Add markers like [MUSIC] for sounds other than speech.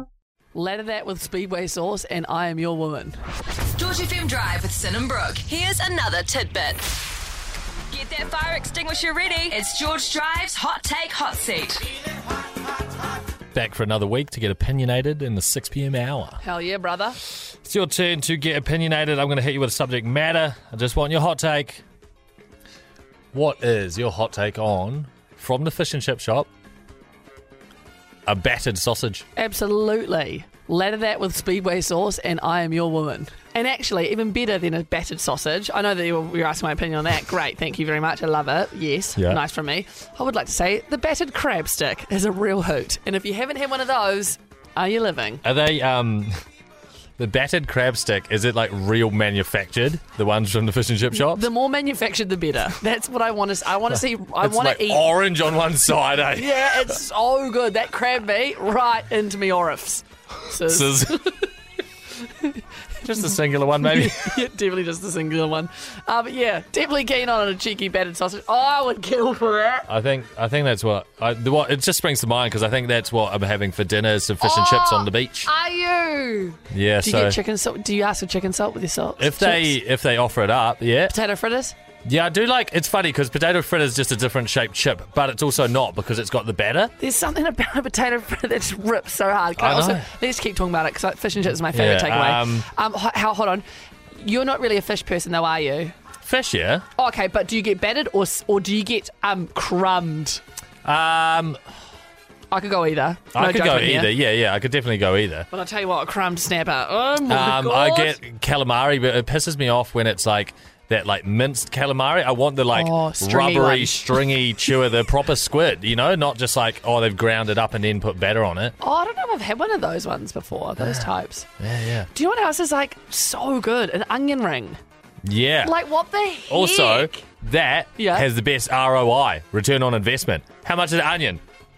Ladder that with Speedway Sauce, and I am your woman. George FM Drive with Sin and Brooke. Here's another tidbit. Get that fire extinguisher ready. It's George Drive's Hot Take Hot Seat. back for another week to get opinionated in the 6 p.m. hour. Hell yeah, brother. It's your turn to get opinionated. I'm going to hit you with a subject matter. I just want your hot take. What is your hot take on from the fish and chip shop? A battered sausage. Absolutely. Ladder that with Speedway Sauce, and I am your woman. And actually, even better than a battered sausage. I know that you're, you're asking my opinion on that. Great, thank you very much. I love it. Yes, Yeah. nice from me. I would like to say the battered crab stick is a real hoot. And if you haven't had one of those, are you living? Are they um [LAUGHS] the battered crab stick? Is it like real manufactured? The ones from the fish and chip shop? The more manufactured, the better. That's what I want to. I want to see. I it's want like to eat. orange on one side. Eh? [LAUGHS] Yeah, it's so good. That crab meat right into me orifice. So This is- [LAUGHS] just a singular [LAUGHS] one, maybe. yeah, definitely just the singular one. Uh, but yeah, definitely keen on a cheeky battered sausage. Oh, I would kill for that. I think I think that's what I the what it just springs to mind because I think that's what I'm having for dinner is some fish and chips on the beach. Are you? Yeah, Oh, Do you so get chicken salt? Do you ask for chicken salt with your salt? if they Chips? if they offer it up, yeah, potato fritters. yeah, I do like. It's funny because potato fritter is just a different shaped chip, but it's also not because it's got the batter. There's something about a potato fritter that just rips so hard. Can I also, know. let's keep talking about it because fish and chips is my favorite Yeah, takeaway. Um, um, ho- how hold on, you're not really a fish person though, are you? Fish, yeah. Okay, but do you get battered or s- or do you get um crumbed? Um, I could go either. No I could go judgment here. either. Yeah, yeah, I could definitely go either. But I'll tell you what, a crumbed snapper. Oh my Um, god! I get calamari, but it pisses me off when it's like that, like minced calamari. I want the like Oh, stringy rubbery, one. stringy chewer, the proper squid, you know, not just like oh they've ground it up and then put batter on it. Oh, I don't know if I've had one of those ones before. Those types. Yeah, yeah, Do you know what else is like so good? An onion ring. yeah. Like what the heck? also, that Yeah. has the best ROI, return on investment. How much is an onion?